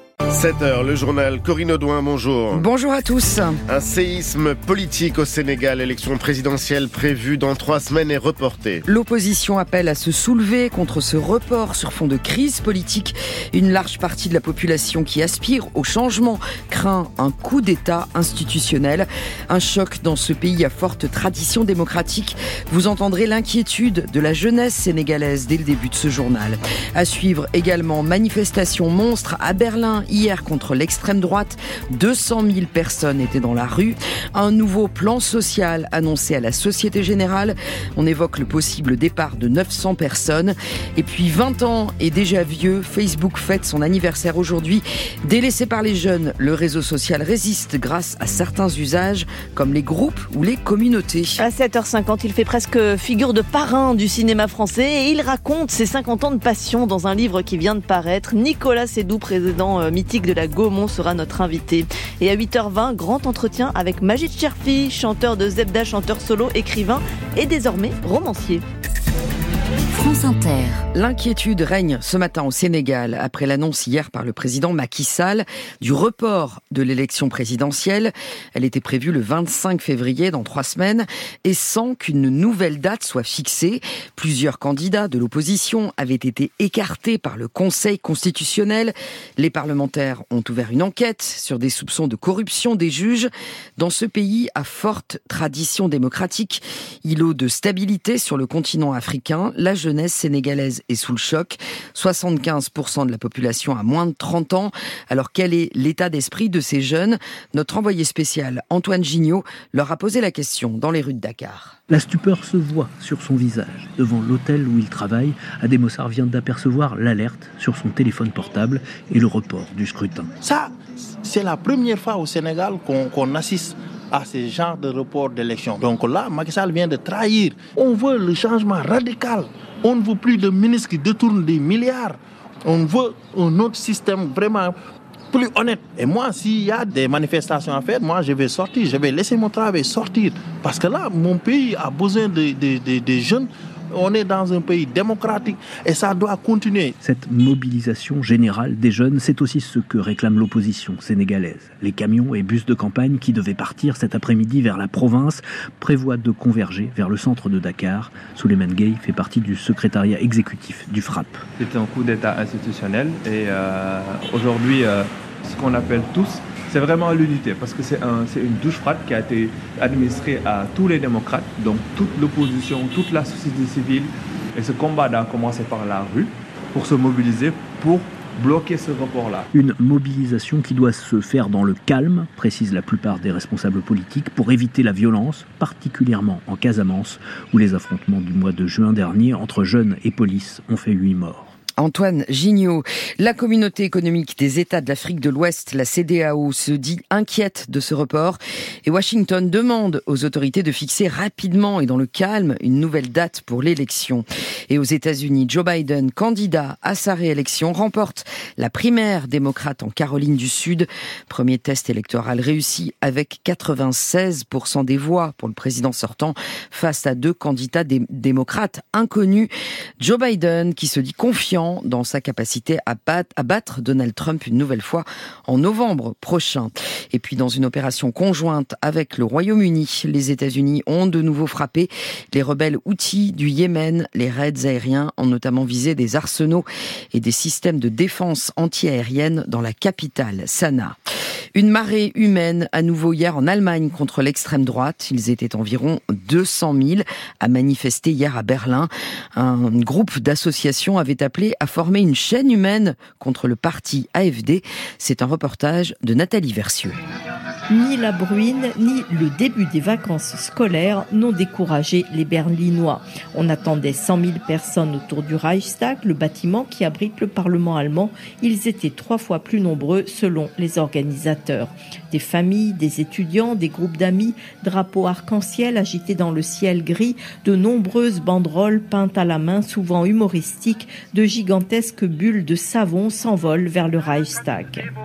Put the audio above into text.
7h, le journal Corinne Audouin, bonjour. Bonjour à tous. Un séisme politique au Sénégal, élection présidentielle prévue dans trois semaines est reportée. L'opposition appelle à se soulever contre ce report sur fond de crise politique. Une large partie de la population qui aspire au changement craint un coup d'État institutionnel. Un choc dans ce pays à forte tradition démocratique. Vous entendrez l'inquiétude de la jeunesse sénégalaise dès le début de ce journal. À suivre également manifestation monstre à Berlin hier contre l'extrême droite. 200 000 personnes étaient dans la rue. Un nouveau plan social annoncé à la Société Générale. On évoque le possible départ de 900 personnes. Et puis 20 ans est déjà vieux. Facebook fête son anniversaire aujourd'hui. Délaissé par les jeunes, le réseau social résiste grâce à certains usages comme les groupes ou les communautés. À 7h50, il fait presque figure de parrain du cinéma français et il raconte ses 50 ans de passion dans un livre qui vient de paraître. Nicolas Sédou, président de la Gaumont, sera notre invité. Et à 8h20, grand entretien avec Majid Cherfi, chanteur de Zebda, chanteur solo, écrivain et désormais romancier. France Inter. L'inquiétude règne ce matin au Sénégal après l'annonce hier par le président Macky Sall du report de l'élection présidentielle. Elle était prévue le 25 février dans trois semaines et sans qu'une nouvelle date soit fixée. Plusieurs candidats de l'opposition avaient été écartés par le Conseil constitutionnel. Les parlementaires ont ouvert une enquête sur des soupçons de corruption des juges. Dans ce pays à forte tradition démocratique, îlot de stabilité sur le continent africain, la jeunesse sénégalaise est sous le choc. 75% de la population a moins de 30 ans. Alors quel est l'état d'esprit de ces jeunes? Notre envoyé spécial Antoine Gignot leur a posé la question dans les rues de Dakar. La stupeur se voit sur son visage. Devant l'hôtel où il travaille, Adémossar vient d'apercevoir l'alerte sur son téléphone portable et le report du scrutin. Ça, c'est la première fois au Sénégal qu'on qu assiste à ce genre de report d'élection. Donc là, Macky Sall vient de trahir. On veut le changement radical. On ne veut plus de ministres qui détournent des milliards. On veut un autre système vraiment plus honnête. Et moi, s'il y a des manifestations à faire, moi, je vais sortir, je vais laisser mon travail sortir. Parce que là, mon pays a besoin de, de, de, de jeunes on est dans un pays démocratique et ça doit continuer. Cette mobilisation générale des jeunes, c'est aussi ce que réclame l'opposition sénégalaise. Les camions et bus de campagne qui devaient partir cet après-midi vers la province prévoient de converger vers le centre de Dakar. Souleymane Gueye fait partie du secrétariat exécutif du FRAP. C'est un coup d'État institutionnel et euh, aujourd'hui, euh, ce qu'on appelle tous c'est vraiment l'unité, parce que c'est un, une douche froide qui a été administrée à tous les démocrates, donc toute l'opposition, toute la société civile. Et ce combat a commencé par la rue pour se mobiliser pour bloquer ce report-là. Une mobilisation qui doit se faire dans le calme, précisent la plupart des responsables politiques, pour éviter la violence, particulièrement en Casamance, où les affrontements du mois de juin dernier entre jeunes et police ont fait huit morts. Antoine Gignot. La communauté économique des États de l'Afrique de l'Ouest, la CDAO, se dit inquiète de ce report et Washington demande aux autorités de fixer rapidement et dans le calme une nouvelle date pour l'élection. Et aux États-Unis, Joe Biden, candidat à sa réélection, remporte la primaire démocrate en Caroline du Sud. Premier test électoral réussi avec 96% des voix pour le président sortant face à deux candidats dé démocrates inconnus. Joe Biden qui se dit confiant dans sa capacité à battre, à battre, Donald Trump une nouvelle fois en novembre prochain. Et puis dans une opération conjointe avec le Royaume-Uni, les États-Unis ont de nouveau frappé les rebelles outils du Yémen. Les raids aériens ont notamment visé des arsenaux et des systèmes de défense antiaérienne dans la capitale, Sanaa. Une marée humaine à nouveau hier en Allemagne contre l'extrême droite. Ils étaient environ 200 000 à manifester hier à Berlin. Un groupe d'associations avait appelé à former une chaîne humaine contre le parti AFD. C'est un reportage de Nathalie Versieux. Ni la bruine, ni le début des vacances scolaires n'ont découragé les Berlinois. On attendait 100 000 personnes autour du Reichstag, le bâtiment qui abrite le Parlement allemand. Ils étaient trois fois plus nombreux selon les organisateurs. Des familles, des étudiants, des groupes d'amis, drapeaux arc-en-ciel agités dans le ciel gris, de nombreuses banderoles peintes à la main, souvent humoristiques, de gigantesques bulles de savon s'envolent vers le Reichstag.